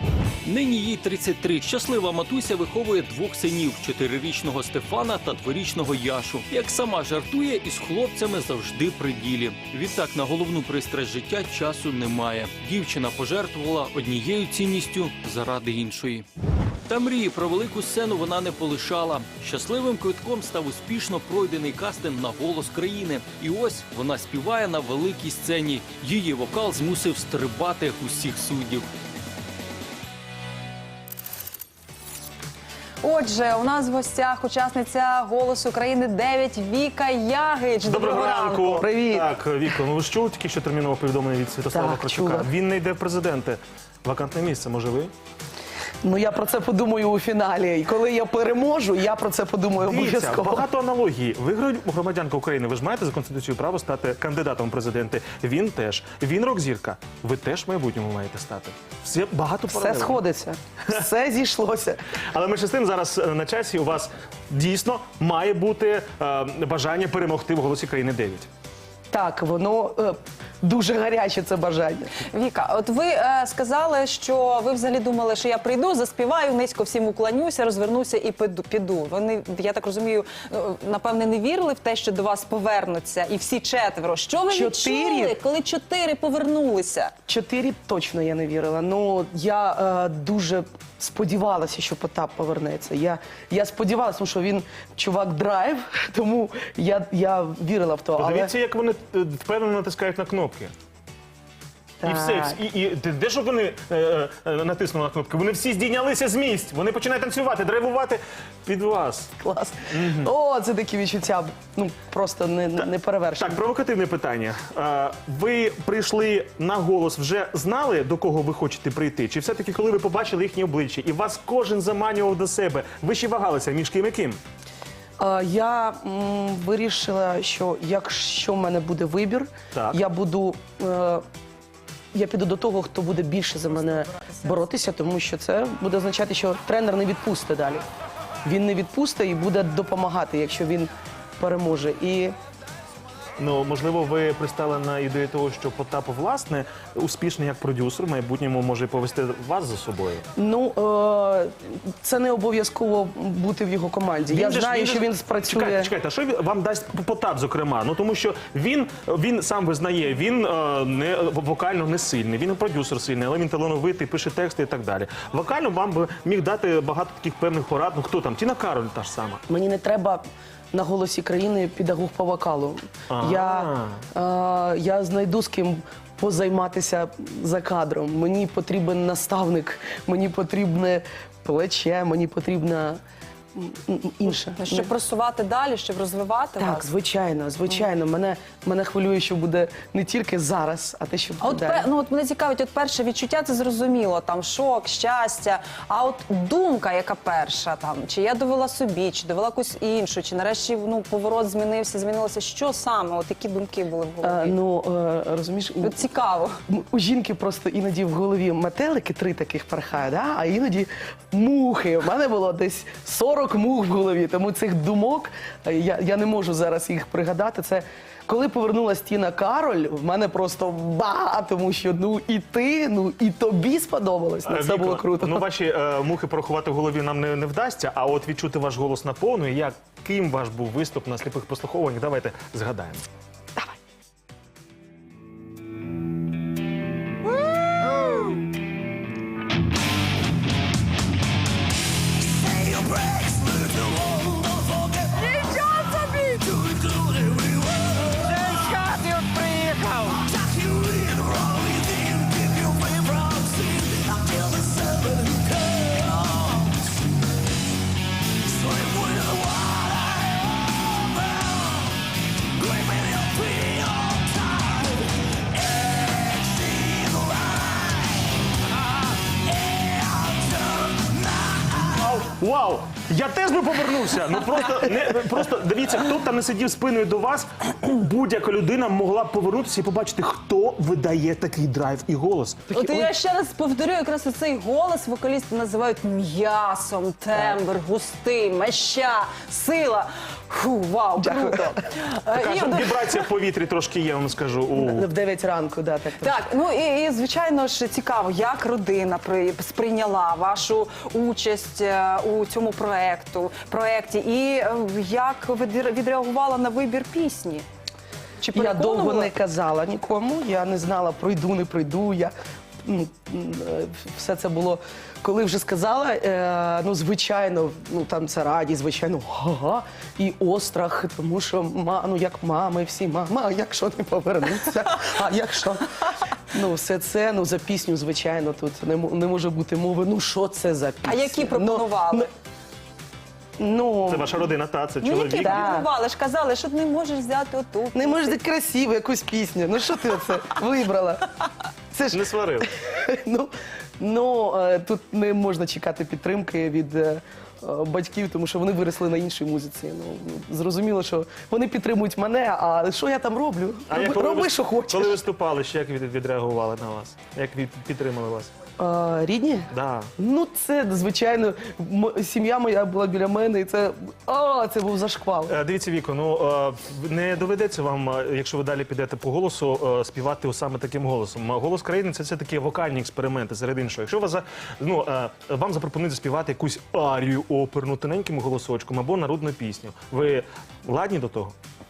Нині їй 33. Щаслива матуся виховує двох синів: чотирирічного Стефана та дворічного Яшу. Як сама жартує, із хлопцями завжди при ділі. Відтак на головну пристрасть життя часу немає. Дівчина пожертвувала однією цінністю заради іншої. Та мрії про велику сцену вона не полишала. Щасливим квитком став успішно пройдений кастинг на голос країни. І ось вона співає на великій сцені. Її вокал змусив стрибати усіх суддів. Отже, у нас в гостях учасниця голосу України 9 Віка Ягич. Доброго ранку. Привіт. Так, Віко, ну ви ж чули тільки що термінове повідомлення від Святослава Так, Крачука. чула. Він не йде в президенти. Вакантне місце, може ви? Ну я про це подумаю у фіналі. І коли я переможу, я про це подумаю Дивіться, обов'язково. багато аналогій. Ви громадянка України, ви ж маєте за конституцією право стати кандидатом в президенти. Він теж. Він рок-зірка. Ви теж в майбутньому маєте стати. Все багато Все паралелей. сходиться, все зійшлося. Але ми з тим зараз е, на часі у вас дійсно має бути е, бажання перемогти в голосі країни 9. Так, воно е, дуже гаряче це бажання. Віка, от ви е, сказали, що ви взагалі думали, що я прийду, заспіваю, низько всім уклонюся, розвернуся і піду. піду. Вони, я так розумію, е, напевне, не вірили в те, що до вас повернуться, і всі четверо. Що ви Чотири? відчули, коли чотири повернулися? Чотири точно я не вірила. Ну я е, дуже сподівалася, що Потап повернеться. Я, я сподівалася, тому що він чувак драйв, тому я, я вірила в то. Але Подивіться, як вони е, впевнено натискають на кнопки. І все, і, і де- де ж вони е, е, натиснули на кнопки? Вони всі здійнялися з місць. Вони починають танцювати, драйвувати під вас. клас. О, це такі відчуття. Ну просто не, не перевершені. Так, провокативне питання. Е, ви прийшли на голос, вже знали до кого ви хочете прийти? Чи все-таки, коли ви побачили їхні обличчя, і вас кожен заманював до себе, ви ще вагалися між ким і ким? Е, Я м, вирішила, що якщо в мене буде вибір, Так. я буду. Е, я піду до того, хто буде більше за мене боротися, тому що це буде означати, що тренер не відпустить далі. Він не відпустить і буде допомагати, якщо він переможе. І Ну, можливо, ви пристали на ідею того, що Потап, власне, успішний як продюсер, в майбутньому може повести вас за собою. ну е, це не обов'язково бути в його команді. я ж- знаю, же що він спрацює. Чекайте, чекайте, а що він- вам дасть Потап, зокрема? Ну тому що він, він сам визнає, він е, не вокально не сильний, він продюсер сильний, але він талановитий, пише тексти і так далі. Вокально вам би міг дати багато таких певних порад. Ну хто там? Тіна Кароль та ж сама. Мені не треба на голосі країни педагог по вокалу. Я, е, я знайду з ким позайматися за кадром. Мені потрібен наставник, мені потрібне плече, мені потрібна інше. Ну, Щоб просувати далі, щоб розвивати Так, вас? звичайно, звичайно. Мене, мене хвилює, що буде не тільки зараз, а те, що А от, буде. ну, от мене цікавить, от перше відчуття це зрозуміло, там шок, щастя. А от думка, яка перша, там чи я довела собі, чи довела якусь іншу, чи нарешті ну поворот змінився, змінилося. Що саме? От які думки були в Е, голові? ну, е, розумієш, цікаво. У жінки просто іноді в голові метелики три таких порхає, да? а іноді мухи. У мене було десь 40 мух в голові, тому цих думок е, я, я не можу зараз їх пригадати. Це коли повернулася Тіна Кароль, в мене просто ба, тому що ну і ти, ну і тобі сподобалось. Ну, Е, це Віко, було круто. Ну, ваші е, мухи порахувати в голові нам не, не вдасться, а от відчути ваш голос наповну, і яким ваш був виступ на сліпих прослуховуваннях, давайте згадаємо. Я теж би повернувся. Ну просто не просто дивіться, хто б там не сидів спиною до вас. Будь-яка людина могла б повернутися і побачити, хто видає такий драйв і голос. От я ще раз повторю, якраз цей голос вокалісти називають м'ясом, тембр, густий, меща, сила. Фу, вау, Дякую. круто. Е, Така ж вібрація в повітрі трошки є, вам скажу. У. В 9 ранку, да, так. Так, ну і, і звичайно ж цікаво, як родина при, сприйняла вашу участь е, у цьому проекту, проекті, і е, як відре- відреагувала на вибір пісні. Чи Я довго переконувала? не казала нікому, я не знала, пройду, не пройду. Я ну, все це було. Коли вже сказала, е, ну звичайно, ну там це радість, звичайно, ага, і острах, тому що ма, ну як мами, всі мама, а якщо не повернуться, а якщо ну все це, ну за пісню, звичайно, тут не, не може бути мови. Ну що це за пісня? А які Ну, пропонували? Ну, ну, Це ваша родина, та це Ну, які чоловік. Да. пропонували? ж казали, що не можеш взяти оту. не може бути красиво якусь пісню. Ну що ти оце вибрала? Це ж Не сварив. ну, ну е, тут не можна чекати підтримки від е, батьків, тому що вони виросли на іншій музиці. Ну зрозуміло, що вони підтримують мене. А що я там роблю? А як роби, коли роби ви- що хочеш. Коли виступали, ще як від- відреагували на вас? Як від- підтримали вас? Е, рідні? Да. Ну, це звичайно, м- сім'я моя була біля мене, і це о, це був зашквал. Е, Дивіться, Віко, ну е, не доведеться вам, е, якщо ви далі підете по голосу, е, співати саме таким голосом. Е, Голос країни це все таки вокальні експерименти серед іншого. Якщо вас за- ну, е, вам запропонують заспівати якусь арію оперну тоненьким голосочком або народну пісню, ви ладні до того?